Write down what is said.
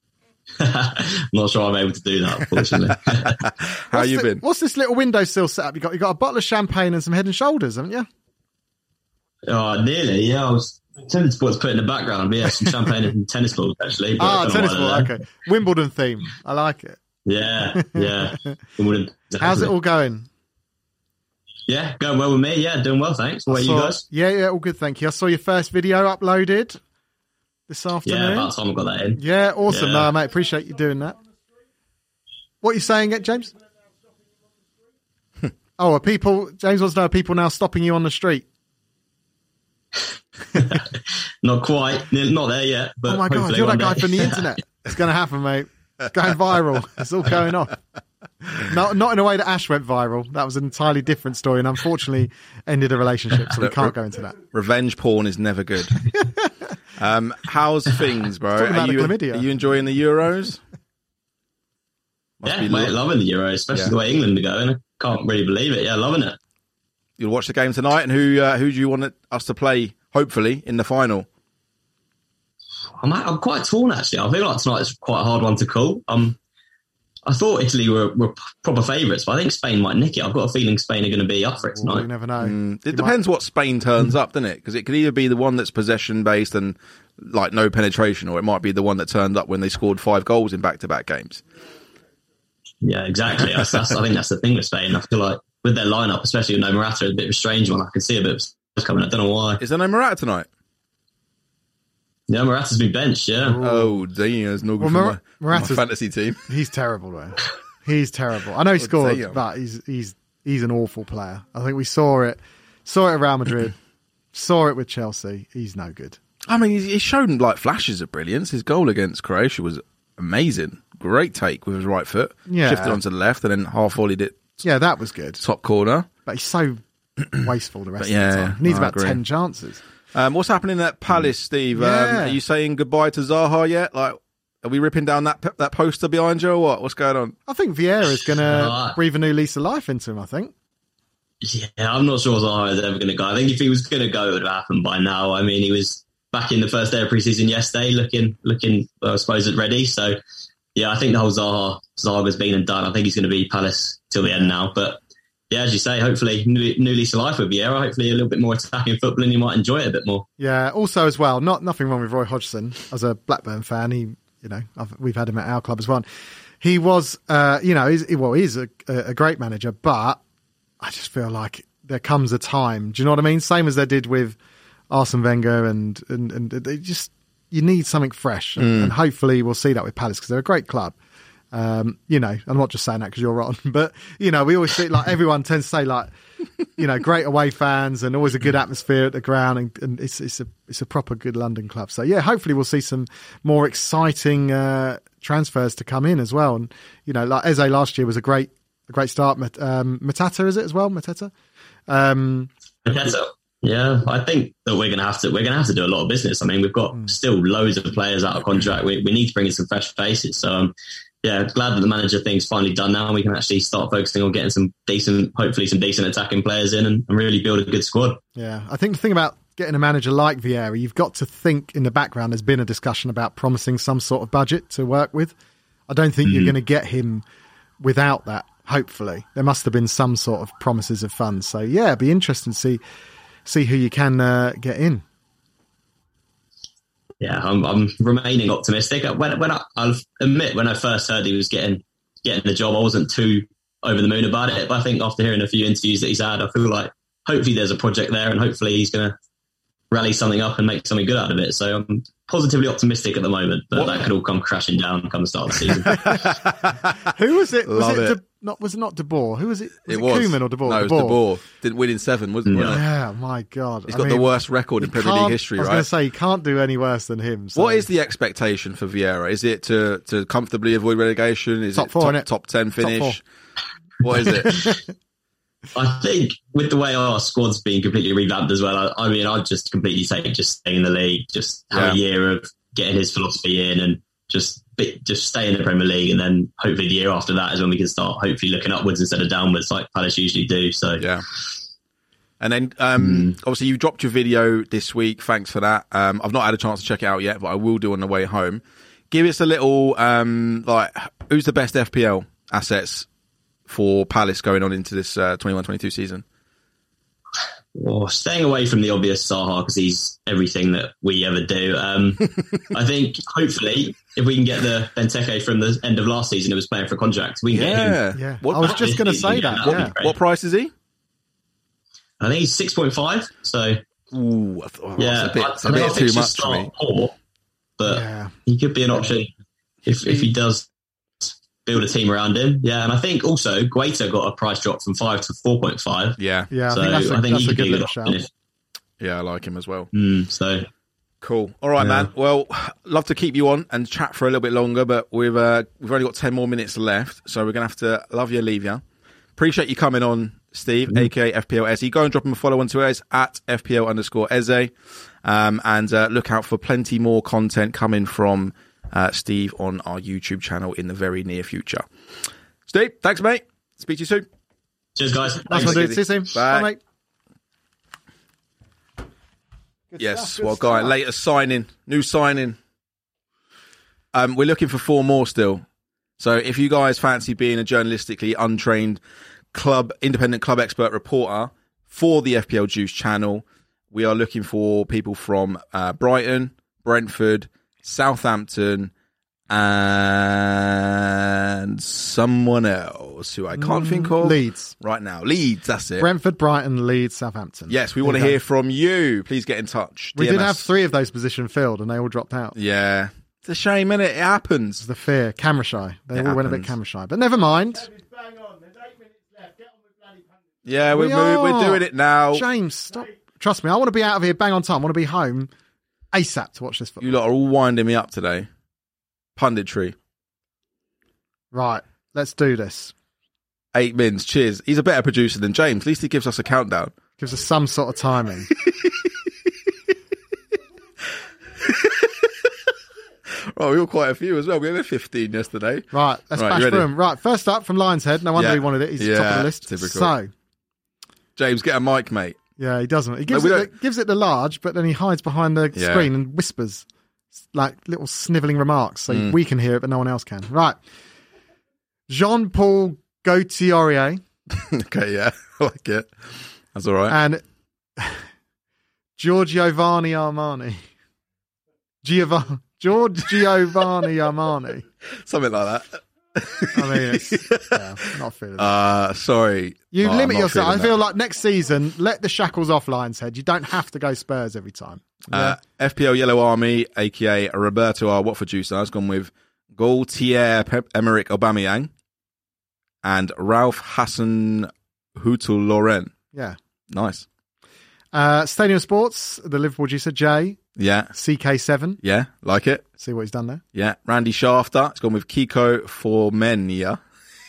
not sure I'm able to do that, unfortunately. How What's you thi- been? What's this little windowsill setup you got? You got a bottle of champagne and some head and shoulders, haven't you? oh, nearly. Yeah, I was tennis balls put in the background. But yeah, some champagne and tennis balls actually. but I Ah, don't know tennis why ball. they're there. Okay, Wimbledon theme. I like it. Yeah, yeah. We wouldn't- How's it all going? Yeah, going well with me. Yeah, doing well. Thanks. What I about saw- you guys? Yeah, yeah, all good. Thank you. I saw your first video uploaded this Yeah, afternoon. about time I got that in. Yeah, awesome, Yeah. No, mate. Appreciate you doing that. What are you saying, it James? oh, are people? James wants to know: are people now stopping you on the street? Not quite. Nearly, not there yet. But Oh my god, Uh, hopefully you're that one guy day. from the internet. It's going to happen, mate. It's going viral. It's all going off. Not not in a way that Ash went viral. That was an entirely different story, and unfortunately ended a relationship. So we can't go into that. Revenge porn is never good. um, how's things, bro? Talking about Are the you, chlamydia. are you enjoying the Euros? Must yeah, be mate, lo- loving the Euro, especially Yeah. the way England are going. Can't really believe it. Yeah, loving it. You'll watch the game tonight, and who uh, who do you want it- us to play? Hopefully, in the final. I'm, I'm quite torn actually. I feel like tonight's quite a hard one to call. Um, I thought Italy were, were proper favourites, but I think Spain might nick it. I've got a feeling Spain are going to be up for it Well, tonight. you never know. Mm, It depends what Spain turns up, doesn't it? Because it could either be the one that's possession based and like no penetration, or it might be the one that turned up when they scored five goals in back to back games. Yeah, exactly. That's, that's, I think that's the thing with Spain. I feel like with their lineup, especially with No Morata, it's a bit of a strange one. I can see a bit of stuff coming. I don't know why. Is there no Morata tonight? Yeah, Morata's been benched. Yeah, Oh, damn, there's no good Well, for Mor- my- my, Morata's- fantasy team. He's terrible, though. He's terrible. I know he Well, scored, damn. but he's he's he's an awful player. I think we saw it, saw it at Real Madrid, saw it with Chelsea. He's no good. I mean, he's, he's shown like flashes of brilliance. His goal against Croatia was amazing. Great take with his right foot. Yeah. Shifted onto the left and then half volleyed it Yeah, that was good, top corner. but he's so wasteful the rest of But the yeah, time. He needs I about agree. ten chances. Um, what's happening at Palace, Steve? Um, Yeah. are you saying goodbye to Zaha yet? Like, are we ripping down that p- that poster behind you or what? What's going on? I think Vieira's going to Ah. breathe a new lease of life into him. I think. yeah. I'm not sure Zaha is ever going to go. I think if he was going to go, it would have happened by now. I mean, he was back in the first day of preseason yesterday, looking looking I suppose at ready. So yeah, I think the whole Zaha Zaga's been and done. I think he's going to be Palace till the end now. But yeah, as you say, hopefully new, new lease of life with Vieira. Hopefully a little bit more attacking football, and you might enjoy it a bit more. Yeah. Also, as well, not nothing wrong with Roy Hodgson as a Blackburn fan. He, you know, I've, we've had him at our club as well. He was, uh, you know, he's, well, he's a, a great manager, but I just feel like there comes a time. Do you know what I mean? Same as they did with Arsene Wenger, and and and they just you need something fresh, and, and hopefully we'll see that with Palace because they're a great club. Um, you know, I'm not just saying that because you're on, but you know, we always see like everyone tends to say like, you know, great away fans and always a good atmosphere at the ground, and, and it's it's a it's a proper good London club. So yeah, hopefully we'll see some more exciting uh, transfers to come in as well. And you know, like Eze last year was a great a great start. Mat- Um, Matata is it as well? Matata. Um, Okay, so yeah, I think that we're gonna have to we're gonna have to do a lot of business. I mean, we've got still loads of players out of contract. We, we need to bring in some fresh faces. So um, yeah, glad that the manager thing's finally done now. and We can actually start focusing on getting some decent, hopefully some decent attacking players in, and, and really build a good squad. Yeah, I think the thing about getting a manager like Vieira, you've got to think in the background. There's been a discussion about promising some sort of budget to work with. I don't think Mm-hmm. you're going to get him without that. Hopefully, there must have been some sort of promises of funds. So yeah, it'd be interesting to see see who you can uh, get in. yeah, I'm, I'm remaining optimistic. When when I, I'll admit when I first heard he was getting getting the job, I wasn't too over the moon about it. But I think after hearing a few interviews that he's had, I feel like hopefully there's a project there, and hopefully he's going to rally something up and make something good out of it. So I'm positively optimistic at the moment, but that could all come crashing down come the start of the season. Who was it? Was Love it, it. De- not was it not De Boer? Who was it? Was it, it was Koeman or De Boer? No, it was De Boer. Didn't win in seven, wasn't it? Yeah, my God, He's I got mean, the worst record in you Premier League can't- history, I was right? going to say you can't do any worse than him. So. What is the expectation for Vieira? Is it to, to comfortably avoid relegation? Is Top it four, top, innit? top ten four. finish? what is it? I think with the way our squad's been completely revamped as well, I, I mean, I'd just completely take just staying in the league, just have a Yeah. year of getting his philosophy in and just be- just stay in the Premier League. And then hopefully the year after that is when we can start hopefully looking upwards instead of downwards like Palace usually do. So yeah. And then, um, obviously, you dropped your video this week. Thanks for that. Um, I've not had a chance to check it out yet, but I will do on the way home. Give us a little um, like who's the best FPL assets for Palace going on into this uh, 21-22 season? Well, staying away from the obvious Saha because he's everything that we ever do. Um, I think hopefully if we can get the Benteke from the end of last season, who was playing for a contract, we can get him. Yeah, Yeah, What, I was just going to Yeah, say that. that'd be Yeah, great. what price is he? I think he's six point five. So Ooh, I th- oh, Yeah, that's a bit, I- it's a I mean, I bit think too she's much for start me. poor, but yeah. he could be an option if, if he does build a team around him. Yeah, and I think also Guaita got a price drop from five to four point five. Yeah, Yeah, I so think that's a, that's he a good could be a little good shout. option. If, yeah, I like him as well. mm, so Cool. All right, man. Well, love to keep you on and chat for a little bit longer, but we've uh, we've only got ten more minutes left, so we're gonna have to love you, leave you. Appreciate you coming on, Steve, aka FPL Eze. E. Go and drop him a follow on Twitter it's at FPL underscore Eze, um, and uh, look out for plenty more content coming from uh, Steve on our YouTube channel in the very near future. Steve, thanks, mate. Speak to you soon. cheers, guys. That's Thanks. what I do. Easy. See you soon. Bye. Bye mate. Ah, Yes, well, guy, latest signing, new signing. Um, we're looking for four more still. So if you guys fancy being a journalistically untrained club, independent club expert reporter for the FPL Juice channel, we are looking for people from uh, Brighton, Brentford, Southampton, and someone else who I can't think of Mm, Leeds. right now. Leeds, that's it. Brentford, Brighton, Leeds, Southampton. yes, we There want to you go. hear from you. Please get in touch. We did DMS. have three of those position filled, and they all dropped out. Yeah. It's a shame, innit? It happens. The fear, camera shy. They all went a bit happens. camera shy, but never mind. Yeah, we're, We moving, are. we're doing it now. James, stop. Trust me, I want to be out of here bang on time. I want to be home ASAP to watch this football. You lot are all winding me up today. Punditry. Right, let's do this. Eight mins. Cheers. He's a better producer than James. At least he gives us a countdown. Gives us some sort of timing. Oh, we got quite a few as well. We had 15 yesterday. Right, let's Right, bash you through ready? them. Right, first up from Lionshead. No wonder Yeah. he wanted it. He's top of Yeah, the list. typical. So, James, get a mic, mate. Yeah, he doesn't. He gives, we it, the, gives it the large, but then he hides behind the Yeah. screen and whispers s- like little sniveling remarks so Mm. we can hear it, but no one else can. Right. Jean Paul Gaultier okay, yeah, I like it. That's all right. and Giovanni Armani. Giovanni. George Giovanni Armani. Something like that. I mean, it's, yeah, I'm not feeling it. Uh, sorry. You Oh, I'm limit not yourself. I feeling feel like next season, let the shackles off Lions Head. You don't have to go Spurs every time. that. Uh, FPL Yellow Army, aka Roberto R. Watford Juicer, has gone with Gaultier Pep Emerick Aubameyang and Ralph Hassan Hutul Loren. Yeah. Nice. Uh, Stadium Sports, the Liverpool juicer, J, Yeah, CK7. yeah, like it. See what he's done there. Yeah, Randy Shafter. It's gone with Kiko Formenia